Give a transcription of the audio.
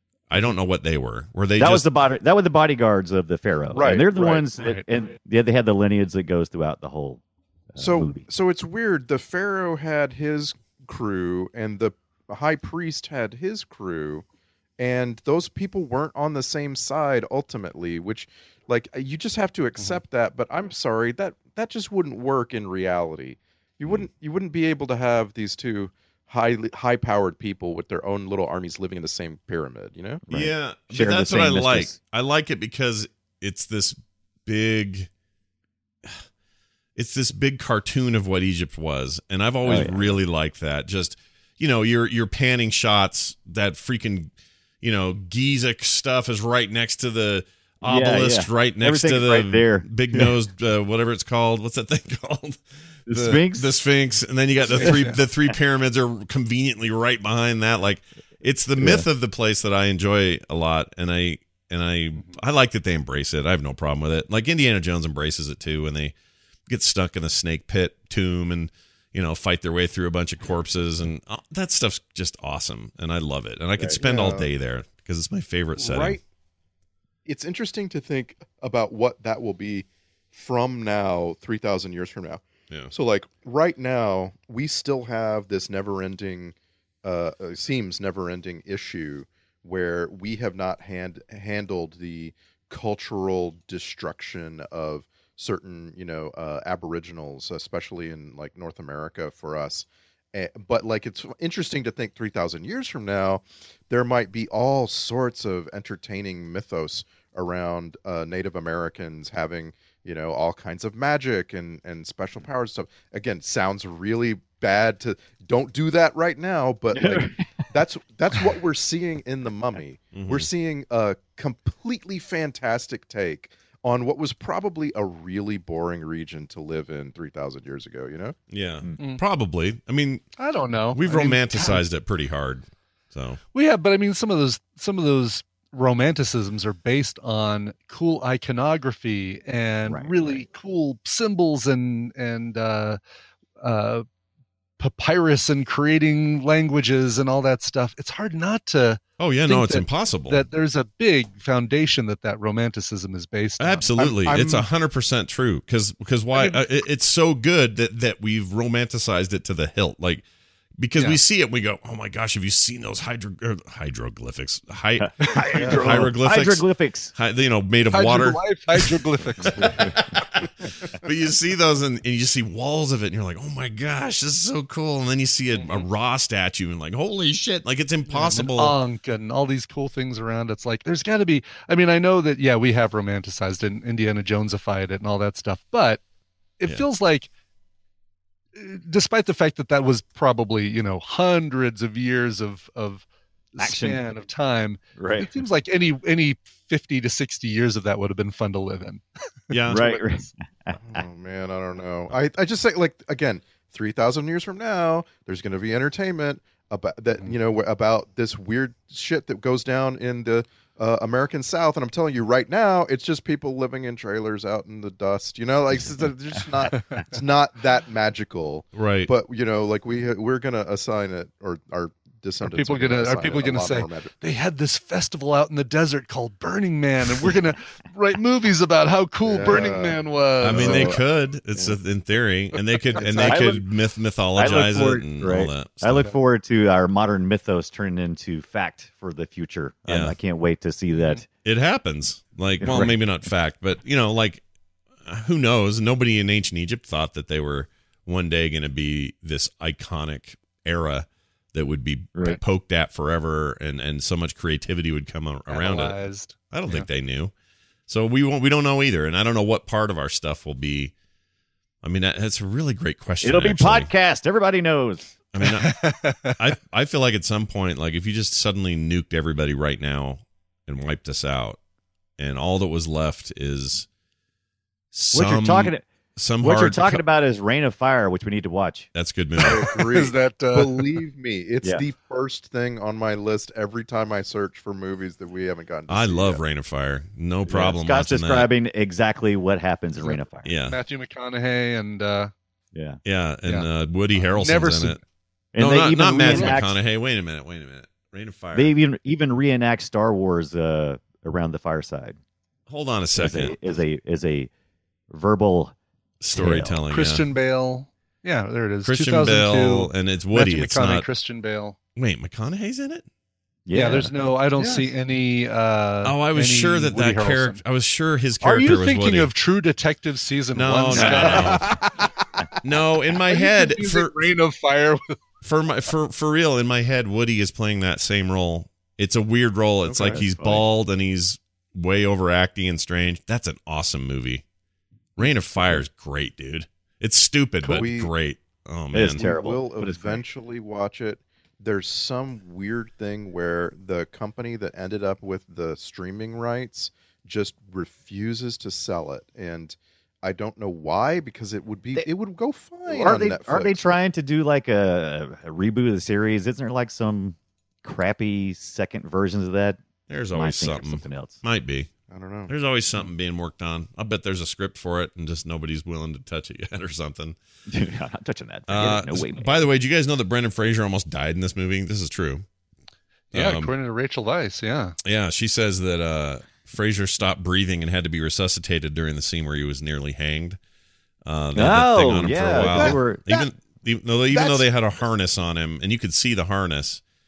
I don't know what they were. Were they that just was the body. That were the bodyguards of the pharaoh. Right, And they're the right, ones that, right. and yeah, they had the lineage that goes throughout the whole. uh, so movie. so it's weird the pharaoh had his crew and the high priest had his crew and those people weren't on the same side ultimately which like uh, you just have to accept that but i'm sorry that that just wouldn't work in reality you wouldn't you wouldn't be able to have these two highly high powered people with their own little armies living in the same pyramid you know Right. Yeah, but Sharing the that's what I same like. mistress. I like it because it's this big, it's this big cartoon of what Egypt was, and I've always Oh, yeah. really liked that. Just you know, you're you're panning shots that freaking you know Giza stuff is right next to the Yeah, obelisk, yeah. right next to Everything's the right there. big nosed uh, whatever it's called. What's that thing called? The Sphinx? The Sphinx, and then you got the three the three pyramids are conveniently right behind that. Like it's the myth of the place that I enjoy a lot, and I and I I like that they embrace it. I have no problem with it. Like Indiana Jones embraces it too, when they get stuck in the snake pit tomb and you know fight their way through a bunch of corpses, and uh, that stuff's just awesome, and I love it, and I could spend all Yeah. day there because it's my favorite setting. right it's interesting to think about what that will be from now 3000 years from now Yeah. so like right now we still have this never ending uh uh, seems never ending issue where we have not hand handled the cultural destruction of certain you know uh, aboriginals especially in like north america for us Eh, but like it's interesting to think 3000 years from now there might be all sorts of entertaining mythos around uh, native americans having you know all kinds of magic and and special powers and stuff again sounds really bad to don't do that right now but like that's that's what we're seeing in the mummy Mm-hmm. Mm. we're seeing a completely fantastic take on what was probably a really boring region to live in 3000 years ago you know Yeah, Mm. probably. I mean, I don't know. we've Oh, I mean, romanticized it pretty hard. So Well, yeah, but I mean, some of those some of those romanticisms are based on cool iconography and Right, really cool symbols and and uh, uh, papyrus and creating languages and all that stuff. It's hard not to oh yeah, Think no, it's that- impossible. that there's a big foundation that that romanticism is based on. Absolutely, I'm- it's a I'm- hundred percent true. Because why mean- uh, it, it's so good that that we've romanticized it to the hilt. Like because we Yeah. see it, and we go, oh my gosh, have you seen those hydro er, hydroglyphics? Hy- hieroglyphics. Hieroglyphics. Hy- you know, made of water. Hydroglyph- hydroglyphics. But you see those and, and you see walls of it, and you're like, oh my gosh, this is so cool. And then you see a, a raw statue, and like, holy shit, like it's impossible. And Ankh and all these cool things around. It's like there's got to be. I mean, I know that yeah, we have romanticized and Indiana Jonesified it and all that stuff, but it Yeah. feels like, uh, despite the fact that that was probably you know hundreds of years of of Action. span of time, Right. it seems like any any fifty to sixty years of that would have been fun to live in. yeah, Right. right. oh man, I don't know. I, I just say like again, three thousand years from now, there's going to Mm-hmm. be entertainment about that you know wh- about this weird shit that goes down in the uh, American South, and I'm telling you right now, it's just people living in trailers out in the dust. You know, like it's it's just not it's not that magical, Right. but you know, like we uh, we're gonna assign it or our descendants people gonna- are assign people it a gonna lot say, more magic. They had this festival out in the desert called Burning Man, and we're gonna write movies about how cool Burning Yeah. Man was. I mean, so- they could. It's a, in theory, and they could, and they I could look- myth mythologize forward- it and right. all that. I stuff. look forward to our modern mythos turning into fact for the future. Um, Yeah. I can't wait to see that. It happens. Like, well, Right. maybe not fact, but you know, like, who knows? Nobody in ancient Egypt thought that they were one day going to be this iconic era that would be Right. poked at forever, and and so much creativity would come a- around it. Analyzed. I don't think they knew. So we won't. We don't know either, and I don't know what part of our stuff will be. I mean, that, that's a really great question. It'll be actually. podcast. Everybody knows. I mean, I, I I feel like at some point, like if you just suddenly nuked everybody right now and wiped us out, and all that was left is some, what you're talking. some What you're hard- talking about is Rain of Fire, which we need to watch. That's a good movie. Agree. Is that uh, Believe me, it's Yeah. the first thing on my list every time I search for movies that we haven't gotten. To I see love yet. Rain of Fire. No problem. Scott's watching that. describing exactly what happens in Rain of Fire. Yeah, Matthew McConaughey and uh, Yeah. yeah, and Yeah. Uh, Woody Harrelson's Never in seen- it. no, not, not Matthew reenact- McConaughey. Wait a minute. Wait a minute. Rain of Fire. They even even reenact Star Wars uh, around the fireside Hold on a as second. a, as a as a verbal. Storytelling. Christian Bale. Yeah, there it yeah. is. Oh, Christian 2002. Bale, and it's Woody. Matthew It's McConaughey, not. Christian Bale. Wait, McConaughey's in it. Yeah, there's no. I don't Yes. see any. Uh, Oh, I was any sure that Woody that Harrelson. character. I was sure his Are character. you was thinking Woody. of True Detective season No, one? no, Scott? no? In my Are you head, confusing for Rain of Fire for my for for real, in my head, Woody is playing that same role. It's a weird role. It's Okay, like he's that's funny. bald and he's way overacting and strange. That's an awesome movie. Rain of Fire is great, dude. It's stupid, Cool. but We- great. Oh is man, terrible. We'll but it's great. eventually watch it. There's some weird thing where the company that ended up with the streaming rights just refuses to sell it, and I don't know why because it would be They- it would go fine Are on they Netflix. are they trying to do like a, a reboot of the series? Isn't there like some crappy second versions of that? there's Am I always thinking of something. something else. Might be. I don't know. There's always something being worked on. I bet there's a script for it, and just nobody's willing to touch it yet, or something. Dude, I'm not touching that. Forget Uh, it. No way. man. by the way, do you guys know that Brendan Fraser almost died in this movie? This is true. Yeah, Um, according to Rachel Weisz. Yeah. yeah. She says that uh, Fraser stopped breathing and had to be resuscitated during the scene where he was nearly hanged. Uh, they had that thing oh on him yeah, for a while. they were even even, though, even though that's- they had a harness on him, and you could see the harness.